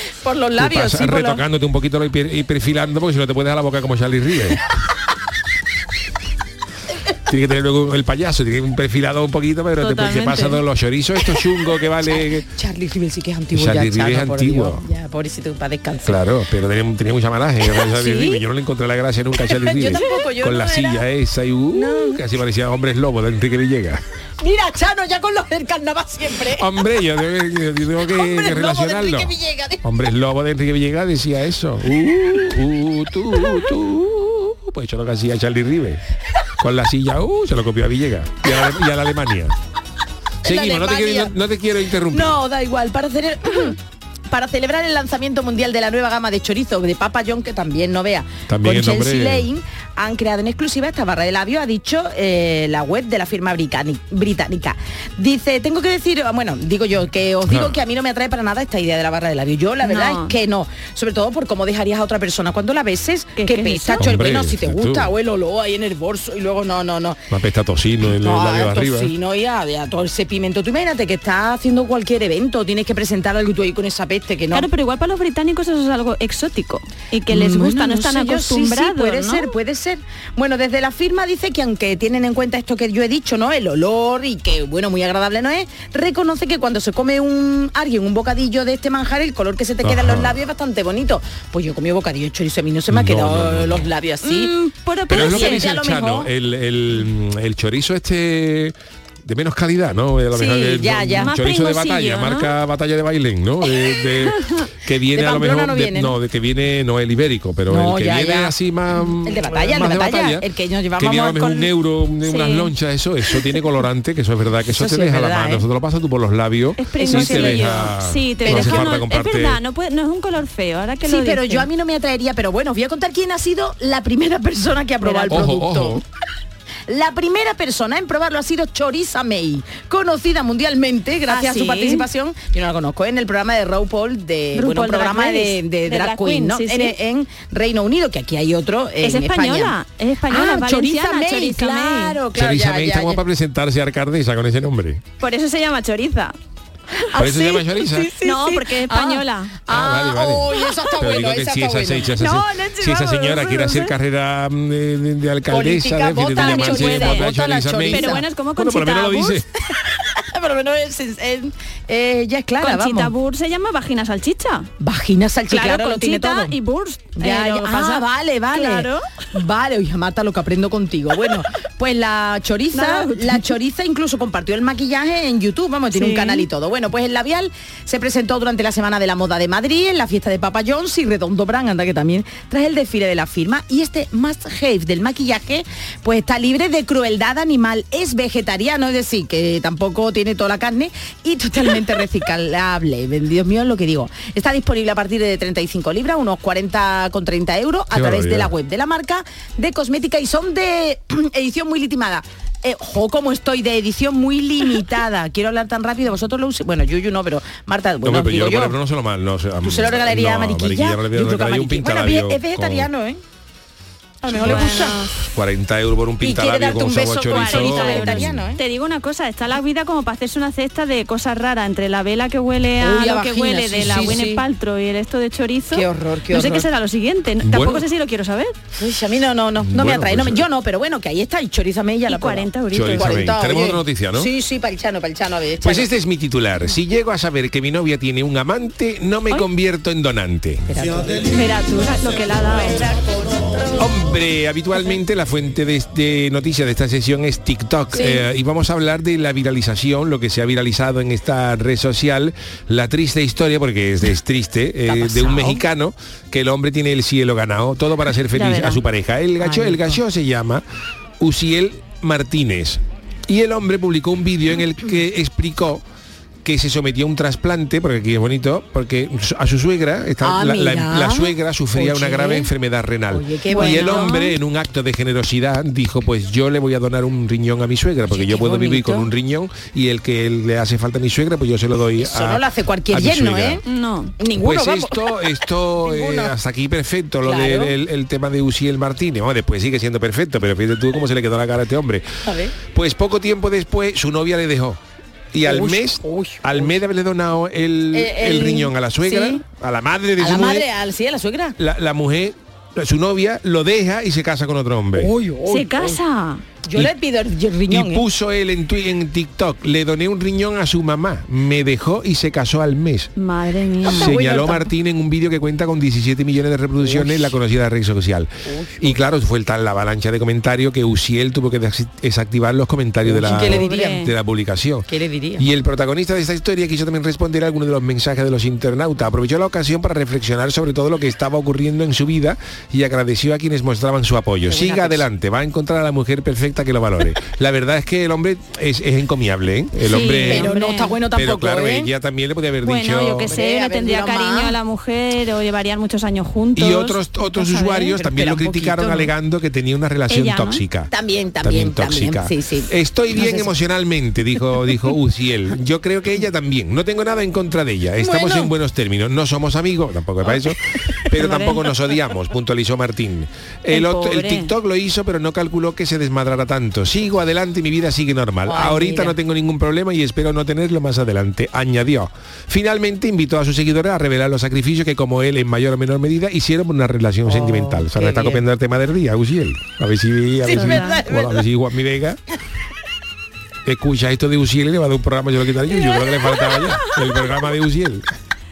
Por los te labios, pasas sí, por los- retocándote un poquito y per- y perfilando porque si no te puedes dar la boca como Charlie River. Tiene que tener luego el payaso, tiene un perfilado un poquito, pero te, te Totalmente. pasas todos los chorizos, estos chungos que vale. Charlie Rivel sí que es antiguo Charlie ya, Chano, Rivel es por antiguo. Dios. ya, pobrecito, para descansar. Claro, pero tenía, tenía mucha malaje. era Charlie ¿Ah, ¿Sí? River. Yo no le encontré la gracia nunca a Charlie Yo River. tampoco, yo Con no la era- silla esa y uh, casi parecía hombres lobo de Enrique Villegas. Mira, Chano, ya con los del carnaval siempre. Hombre, yo tengo, que- yo tengo que, Hombre, que el lobo de relacionarlo. Enrique Villegas. Hombre, el lobo de Enrique Villegas decía eso. Uh, uh, tú, tú. Pues eso es lo que hacía Charlie River. Con la silla, uh, se lo copió a Villegas. Y a, la- y a la Alemania. Seguimos, no, te quiero, Alemania. no- no te quiero interrumpir. No, da igual, para cele- Para celebrar el lanzamiento mundial de la nueva gama de chorizo de Papa John, que también no vea, También el con nombre- Chelsea Lane, han creado en exclusiva esta barra de labio, ha dicho eh, la web de la firma bricani- británica. Dice, tengo que decir, bueno, digo yo, que os digo Claro. que a mí no me atrae para nada esta idea de la barra de labio. Yo la verdad No. es que no, sobre todo por cómo dejarías a otra persona cuando la beses, ¿Qué- que, qué es pesa, eso? chor- Hombre, bueno, si te tú. gusta, o el olor ahí en el bolso y luego no, no, no. Una pesta tocino en No, el labio arriba. tocino y a, y a todo ese pimiento. Tú imagínate que estás haciendo cualquier evento, tienes que presentar algo y tú ahí con esa peste que no. Claro, pero igual para los británicos eso es algo exótico y que les Bueno, gusta, no están sé yo, sí, sí, acostumbrados. puede ¿no? ser, puede ser. Bueno, desde la firma dice que aunque tienen en cuenta esto que yo he dicho, ¿no? El olor y que, bueno, muy agradable no es, reconoce que cuando se come un alguien un bocadillo de este manjar, el color que se te queda en los Ajá. labios es bastante bonito. Pues yo comí bocadillo de chorizo, a mí no se me ha No, quedado no, no, no. los labios así. Mm, pero Pero puede es lo que ser. siente dice a el lo Chano, mejor. el, el- el chorizo este de menos calidad, ¿no? A lo Sí, mejor que es ya, un ya. Más Chorizo de batalla, pringosillo, ¿no? marca batalla de Bailén, ¿no? De- de- que viene De a lo Pamplona mejor no de- viene, no, ¿no? de que viene no el ibérico, pero No, el que ya, viene ya. así más El de batalla, el más de batalla, el que nos llevábamos que viene a lo mejor con- un euro, un- Sí. unas lonchas, eso, eso tiene colorante, que eso es verdad, que eso, Eso te sí es deja la verdad, mano, ¿eh? eso te lo pasas tú por los labios Es y te pringosillo. deja, Sí, te no hace deja falta mal- Es comprarte. verdad, no, puede- no es un color feo. Ahora que Sí, lo Ah, pero dices. yo a mí no me atraería, pero bueno, os voy a contar quién ha sido la primera persona que ha probado el Ojo, producto. ojo. La primera persona en probarlo ha sido Choriza May, conocida mundialmente gracias ¿Ah, a sí? su participación, yo no la conozco, en el programa de RuPaul, eh, de, RuPaul bueno, un Drag programa de, Race, de de Drag, Drag Queen, Queen, ¿no? sí, en, e, sí. en Reino Unido, que aquí hay otro en Es española, España. es española, Ah, es Choriza valenciana, May, Choriza May. claro, claro, Chorizo ya, ya, May está como ya. para presentarse a alcaldesa con ese nombre. Por eso se llama choriza. ¿Ah, ¿Por eso se sí? llama choriza? Sí, sí, No, sí. porque es española. Ah, ah, vale, vale. uy, eso está Pero bueno, digo que esa si está esa, bueno. si esa- No, si- no, sí, si esa vamos, señora no, quiere no, hacer no. carrera mm, de, de- de alcaldesa, Política, de, de- de vota la llamarse choriza, vota vota la choriza, choriza. Pero bueno, es como por lo Conchita menos lo dice. Por lo menos es, es- es- eh, ya es clara, Conchita vamos. Burr se llama vagina salchicha. Vagina salchicha, Claro, claro, lo tiene Conchita todo. y Burst. Ya, Eh, ya, lo- ah, ah, vale, vale. claro. Vale, oye, Marta, lo que aprendo contigo. Bueno, pues la choriza, Nada, usted. la choriza incluso compartió el maquillaje en YouTube, vamos, tiene Sí. un canal y todo. Bueno, pues el labial se presentó durante la Semana de la Moda de Madrid, en la fiesta de Papa John's y Redondo Brand, anda que también trae el desfile de la firma. Y este must have del maquillaje, pues está libre de crueldad animal, es vegetariano, es decir, que tampoco tiene toda la carne y totalmente reciclable. Ben- Dios mío, es lo que digo. Está disponible a partir de 35 libras, unos 40 con 30 euros, a Qué través de barbaridad. la web de la marca de cosmética y son de edición muy litimada. eh, jo, como estoy de edición muy limitada. Quiero hablar tan rápido. Vosotros lo uséis. Bueno, Yuyu no, pero Marta, No, bueno, pero digo yo, yo. por ejemplo, no se lo mal. No, se, ¿Tú se lo regalaría a Mariquilla? no le voy a Yo creo que a regalar Mariquilla- Bueno, un bien, pintalabio. es vegetariano, ¿eh? A lo mejor le Bueno, gusta. 40 euros por un quiere pintalabio darte con un sabor a beso con chorizo. chorizo vegetariano, ¿eh? Te digo una cosa, está la vida como para hacerse una cesta de cosas raras entre la vela que huele a Uy, lo a que vagina, huele sí, de la sí, Winnie sí. Paltrow y el esto de chorizo. Qué horror, qué No sé qué horror. será lo siguiente. n- Tampoco sé si lo quiero saber. Uy, a mí no, no, no, no me Bueno, atrae. no pues, me- yo no, pero bueno, que ahí está, el chorizo mella Y la prueba. 40 euritos. Chorizo. Isabel, tenemos otra noticia, ¿no? Sí, sí, palchano, palchano, a ver, Pues échalo. este es mi titular. Si llego a saber que mi novia tiene un amante, no me convierto en donante. Mira tú lo que le ha dado. Hombre, habitualmente la fuente de, de noticias de esta sesión es TikTok Eh, y vamos a hablar de la viralización, lo que se ha viralizado en esta red social, la triste historia, porque es, es triste, eh, de un mexicano que el hombre tiene el cielo ganado, todo para ser feliz verás. a su pareja. El gacho, el gacho se llama Usiel Martínez y el hombre publicó un vídeo en el que explicó que se sometió a un trasplante, porque aquí es bonito, porque a su suegra, está, Ah, la, la- mira. la suegra sufría una Oye. grave enfermedad renal. Oye, qué Y el bueno. hombre, en un acto de generosidad, dijo, pues yo le voy a donar un riñón a mi suegra, porque Oye, yo qué puedo vivir bonito. con un riñón y el que le hace falta a mi suegra, pues yo se lo doy Eso a no lo hace cualquier a mi yerno, suegra. ¿eh? No. Ninguno, pues vamos. esto, esto eh, Ninguno. hasta aquí perfecto, lo Claro. del el- el tema de Usiel Martínez. Bueno, después sigue siendo perfecto, pero fíjate tú cómo se le quedó la cara a este hombre. A ver. Pues poco tiempo después su novia le dejó. Y al Uy, mes, uy, al uy. mes de haberle donado El- el, el el- riñón a la suegra, sí. a la madre de A su la mujer, madre, al sí, a la suegra. la, la mujer, su novia, lo deja y se casa con otro hombre. Se casa. Yo Y- le pido el el riñón. Y ¿eh? puso él en, twi- en TikTok, le doné un riñón a su mamá, me dejó y se casó al mes. Madre mía. Está bueno Señaló el tampo- Martín en un vídeo que cuenta con 17 millones de reproducciones en la conocida red social. Y claro, fue tal la avalancha de comentarios que Usiel tuvo que des- desactivar los comentarios de la, ¿Qué le dirían? de la publicación. ¿Qué le diría? Y el protagonista de esta historia quiso también responder a algunos de los mensajes de los internautas. Aprovechó la ocasión para reflexionar sobre todo lo que estaba ocurriendo en su vida y agradeció a quienes mostraban su apoyo. Siga adelante, va a encontrar a la mujer perfecta que lo valore. la verdad es que el hombre es, es encomiable, ¿eh? El Sí, hombre... pero no Hombre. está bueno pero tampoco, claro, ¿eh? ella también le podía haber dicho... Bueno, yo qué Hombre, sé, le haber tendría durado cariño más. a la mujer o llevarían muchos años juntos. Y otros otros Vamos a ver. usuarios pero también lo espera un criticaron poquito, ¿no? alegando que tenía una relación Ella, ¿no? tóxica. También, también, también, sí, sí. Estoy No bien sé si- emocionalmente, dijo dijo Uciel. Yo creo que ella también. No tengo nada en contra de ella. Estamos Bueno. en buenos términos. No somos amigos, tampoco es para eso, pero tampoco nos odiamos, puntualizó Martín. El, El otro- el pobre. TikTok lo hizo, pero no calculó que se desmadrara tanto. Sigo adelante y mi vida sigue normal. Ay, Ahorita mira. no tengo ningún problema y espero no tenerlo más adelante, añadió. Finalmente invitó a sus seguidores a revelar los sacrificios que como él en mayor o menor medida hicieron por una relación sentimental. O Oh, sea, qué le está bien. copiando el tema del día, Uciel. A ver si, Sí, a ver es si- verdad, es bueno, a ver si Juan Mi Vega escucha esto de Uciel y le va a dar un programa, yo lo quitaré yo, yo creo que le faltaba ya, el programa de Uciel.